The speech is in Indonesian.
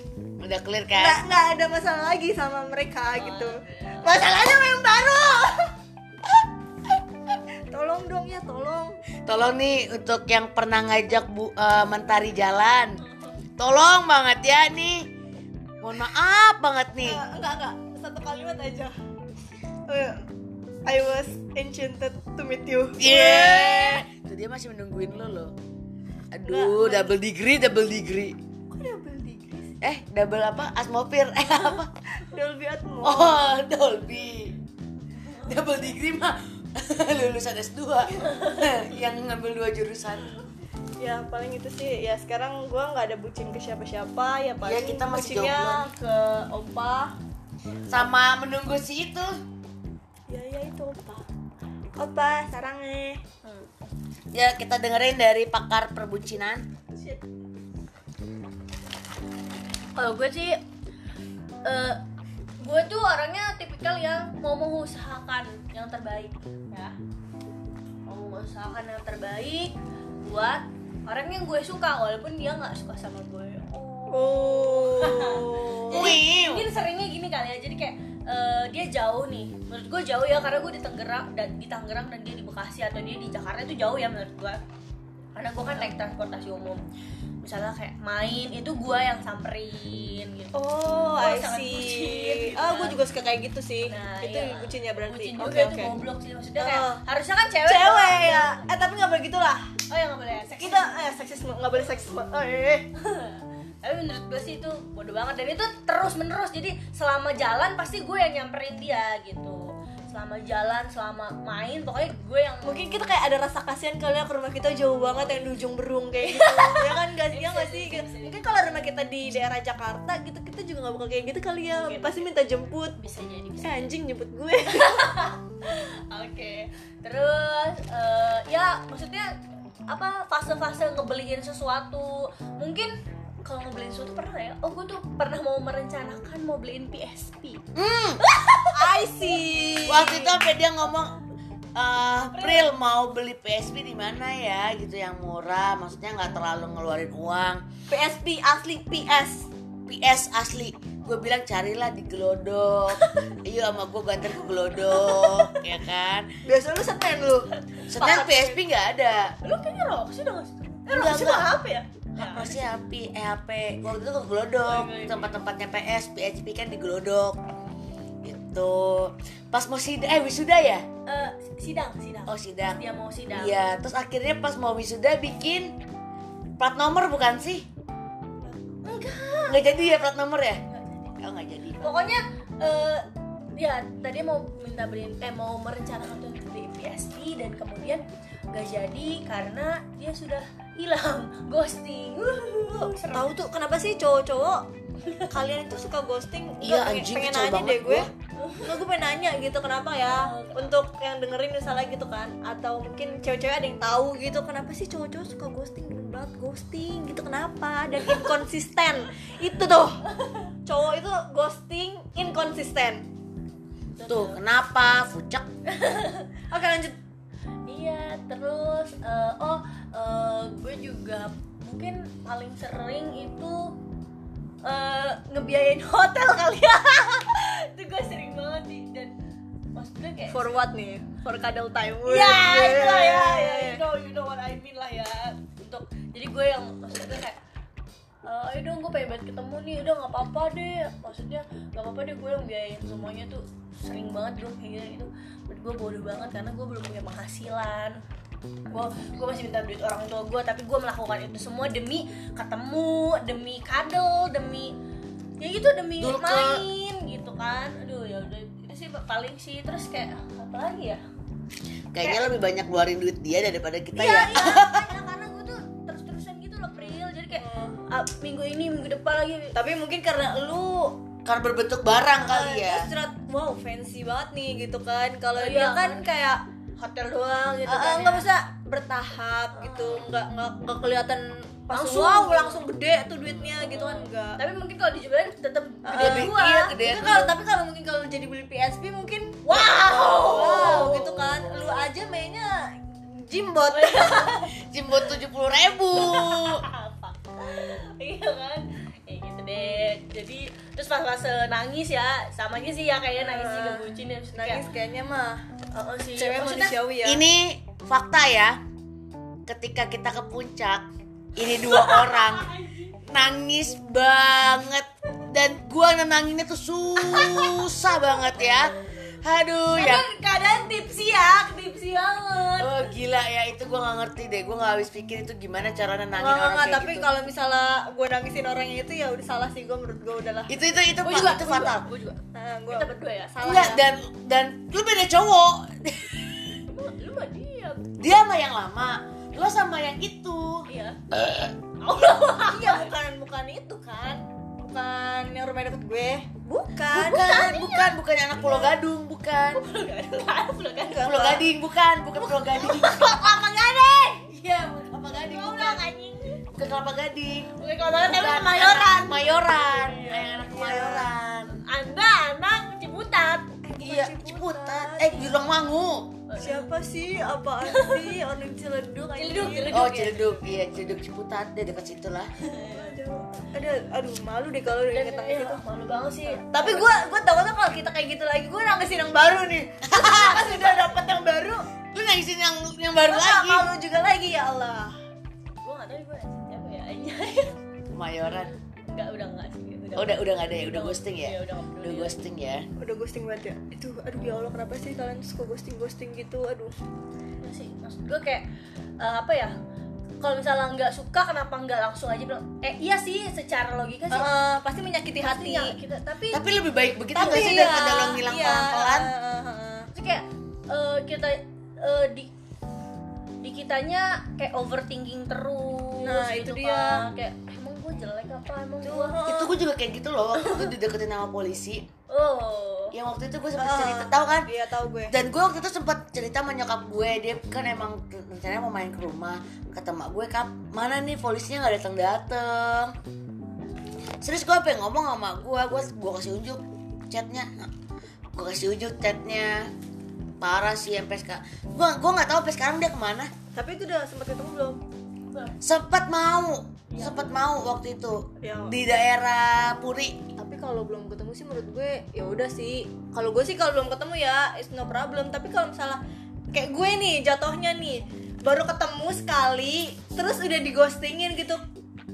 Udah clear Nggak, kan? nggak ada masalah lagi sama mereka gitu Masalahnya sama yang baru Tolong dong ya tolong tolong nih untuk yang pernah ngajak Bu eh, Mentari jalan. Tolong banget ya nih. Mohon maaf banget nih. Eh, enggak enggak satu kalimat aja Eh, I was enchanted to meet you Yeah. Tuh dia masih menungguin lo loh. Aduh, double degree, double degree. kok double degree Eh, double apa? Asmopir. Eh, apa? Dolby Atmos Oh, Dolby. Double degree mah lulusan S2 yang ngambil dua jurusan. ya paling itu sih ya sekarang gua nggak ada bucin ke siapa-siapa ya paling kita masih bucinnya ke opa Sama menunggu si itu. ya ya itu opa opa sarangnya Ya, kita dengerin dari pakar perbucinan. Shit. kalau gue sih eh, gue tuh orangnya tipikal yang mau mengusahakan yang terbaik ya mau mengusahakan yang terbaik buat orang yang gue suka walaupun dia nggak suka sama gue oh. oh Jadi, Wow. mungkin seringnya gini kali ya jadi kayak eh, dia jauh nih menurut gue jauh ya karena gue di Tangerang dan di Tangerang dan dia di Bekasi atau dia di Jakarta itu jauh ya menurut gue karena gue kan naik transportasi umum misalnya kayak main itu gue yang samperin gitu Oh, Oh, I sangat bucin, see. gitu Ah, kan. gue juga suka kayak gitu sih. Nah, itu iya. bucinnya berarti. Bucin juga Oke, itu oke. goblok sih maksudnya kayak Oh. harusnya kan cewek Cewek doang. ya. Eh, tapi nggak boleh gitulah. oh ya nggak boleh ya, seksis Kita eh seksisme, nggak boleh seksisme. Oh, eh. tapi menurut gue sih itu bodoh banget dan itu terus menerus jadi selama jalan pasti gue yang nyamperin dia gitu selama jalan selama main pokoknya gue yang Mungkin kita kayak ada rasa kasihan kali ya ke rumah kita jauh banget yang di ujung berung kayak gitu. ya kan guys, ya nggak sih? Gitu. Mungkin kalau rumah kita di daerah Jakarta gitu kita juga nggak bakal kayak gitu kali ya. Pasti minta jemput. bisa jadi bisa Eh, anjing jemput gue. oke terus eh, ya maksudnya apa fase-fase ngebeliin sesuatu mungkin kalau ngebeliin sesuatu pernah nggak ya oh gue tuh pernah mau merencanakan mau beliin PSP Hmm. I see. Waktu itu sampai dia ngomong eh Pril mau beli PSP di mana ya gitu yang murah maksudnya nggak terlalu ngeluarin uang PSP asli PS. PS asli gue bilang carilah di Glodok iya sama gue ganter ke Glodok ya kan Biasa lu seten lu. Setiap PSP nggak ada lu kayaknya Roxy udah ngasih tau. eh Enggak, Roxy enggak. udah HP ya masih HP, eh HP Waktu itu ke Glodok, tempat-tempatnya PS, PSP kan di Glodok Gitu Pas mau sidang, eh wisuda ya? Eh, sidang sidang Oh sidang dia mau sidang Iya, terus akhirnya pas mau wisuda bikin plat nomor bukan sih? Enggak. Enggak jadi ya plat nomor ya? Oh, enggak jadi. pokoknya eh ya tadi mau minta beliin eh mau merencanakan untuk beli PSP dan kemudian gak jadi karena dia sudah hilang ghosting Wuhu, serem. tahu tuh kenapa sih cowok-cowok kalian itu suka ghosting Gua Iya, pengen, anjing, pengen kecil nanya banget deh gue Nggak, gue pengen nanya gitu kenapa ya untuk yang dengerin misalnya gitu kan atau mungkin cewek-cewek ada yang tahu gitu kenapa sih cowok-cowok suka ghosting Demen banget ghosting gitu kenapa dan inkonsisten itu tuh cowok itu ghosting inkonsisten Tuh, kenapa? Fucek. oke lanjut iya terus eh, oh eh, gue juga mungkin paling sering itu eh, ngebiayain hotel kali ya itu gue sering banget sih dan maksudnya kayak for what nih for cuddle time ya itulah ya, ya you know you know what I mean lah ya untuk jadi gue yang maksudnya kayak eh ayo dong gue pengen banget ketemu nih udah nggak apa-apa deh maksudnya nggak apa-apa deh gue yang biayain semuanya tuh sering banget dong kayak gitu menurut gue bodoh banget karena gue belum punya penghasilan gue gue masih minta duit orang tua gue tapi gue melakukan itu semua demi ketemu demi kadel demi ya gitu demi Dulke. main gitu kan aduh ya udah itu sih paling sih terus kayak apa lagi ya Kayaknya lebih banyak ngeluarin duit dia daripada kita Iya, ya. iya, makanya karena gue tuh terus-terusan gitu loh, Pril. Jadi kayak ah, minggu ini, minggu depan lagi. tapi mungkin karena lu Karena berbentuk barang kali ya. Terus terlihat, wow fancy banget nih gitu kan. Kalau Iya, dia kan kan. kayak Hotel doang gitu eh, kan. ya. nggak Ah. bisa bertahap gitu, nggak nggak nggak kelihatan pas Langsung. wow langsung gede tuh duitnya gitu kan enggak. Tapi mungkin kalau dijualin tetap gede Lebih- gua. iya, gede. kalau tapi kalau mungkin kalau jadi beli PSP mungkin Wow. wow gitu kan. Lu aja mainnya jimbot. Oh, iya. Jimbot 70 ribu. Apa? iya kan? Ya gitu deh. Jadi terus pas-pas nangis ya, sama aja sih ya kayaknya nangis juga bucin ya. Maksudnya Nangis kayaknya mah kayak, oh, oh, sih. cewek Maksudnya, manusiawi ya. Ini fakta ya. ketika kita ke puncak ini dua orang nangis banget dan gua nenanginnya tuh susah banget ya aduh ya Kadang, kadang tipsi kan ya, tipsi banget. oh gila ya itu gua nggak ngerti deh gua nggak habis pikir itu gimana cara nenangin Nggak, nggak, orang nggak, kayak tapi gitu. kalau misalnya gue nangisin orangnya itu ya udah salah sih gue menurut gue udahlah itu itu itu Gue fa- juga, itu gua fatal juga, gua juga. nah, gue Kita berdua ya, salah enggak ya. dan dan lu beda cowok Lu, lu mah diam. dia sama yang lama lo sama yang itu Iya. iya bukan bukan itu kan bukan yang rumahnya deket gue bukan bukan bukan bukan yang anak Pulau Gadung bukan Enggak ada lu kan. Enggak, Pulau enggak. Gading bukan bukan Pulau Gading Kelapa gading. iya bukan Kelapa Gading bukan anjing. bukan Kelapa Gading Bukan kelapa gading tapi Bukan kemayoran. anak Mayoran Iya, yang anak Mayoran Anda anak Ciputat. iya Ciputat eh Jurang Mangu siapa sih apaan sih orang ciledug anjing. Ciledug, Ciledug. oh Ciledug iya Ciledug Ciputat dia dekat situ lah Aduh, aduh, aduh malu deh kalau udah inget tangan itu malu banget sih. tapi gue gue takutnya kalau kita kayak gitu lagi gue nangisin yang baru nih pas udah dapet yang baru lu nangisin yang yang baru gue gak lagi malu juga lagi ya Allah Gue enggak tahu gue siapa ya. Mayoran Enggak udah enggak sih. oh, udah udah nggak ada ya udah ghosting Iya, ya udah nggak udah peduli. ghosting ya udah ghosting banget ya itu aduh ya Allah kenapa sih kalian suka ghosting ghosting gitu aduh Nggak sih maksud gue kayak eh, apa ya kalau misalnya nggak suka kenapa nggak langsung aja bilang eh iya sih secara logika sih Eh, pasti menyakiti hati iya, kita tapi tapi lebih baik begitu nggak sih daripada lo ngilang iya, pelan-pelan eh, eh, eh. maksudnya kayak eh, kita eh, di di kitanya kayak overthinking terus Nah, gitu itu dia. kan. kayak emang gue jelek apa emang Tuh, gue itu gue juga kayak gitu loh waktu itu dideketin sama polisi oh yang waktu itu gue eh, sempat cerita eh. tahu kan iya tahu gue dan gue waktu itu sempat cerita sama nyokap gue dia kan emang rencananya mau main ke rumah kata mak gue kap mana nih polisinya nggak datang datang serius gue pengen ngomong sama gue gue gue kasih unjuk chatnya gue kasih unjuk chatnya parah sih sampai sekarang gue gue nggak tahu sampai sekarang dia kemana tapi itu udah sempat ketemu belum sempat mau sempat mau waktu itu Ya. di daerah Puri tapi kalau belum ketemu sih menurut gue ya udah sih kalau gue sih kalau belum ketemu ya it's no problem tapi kalau misalnya kayak gue nih jatohnya nih baru ketemu sekali terus udah digostingin gitu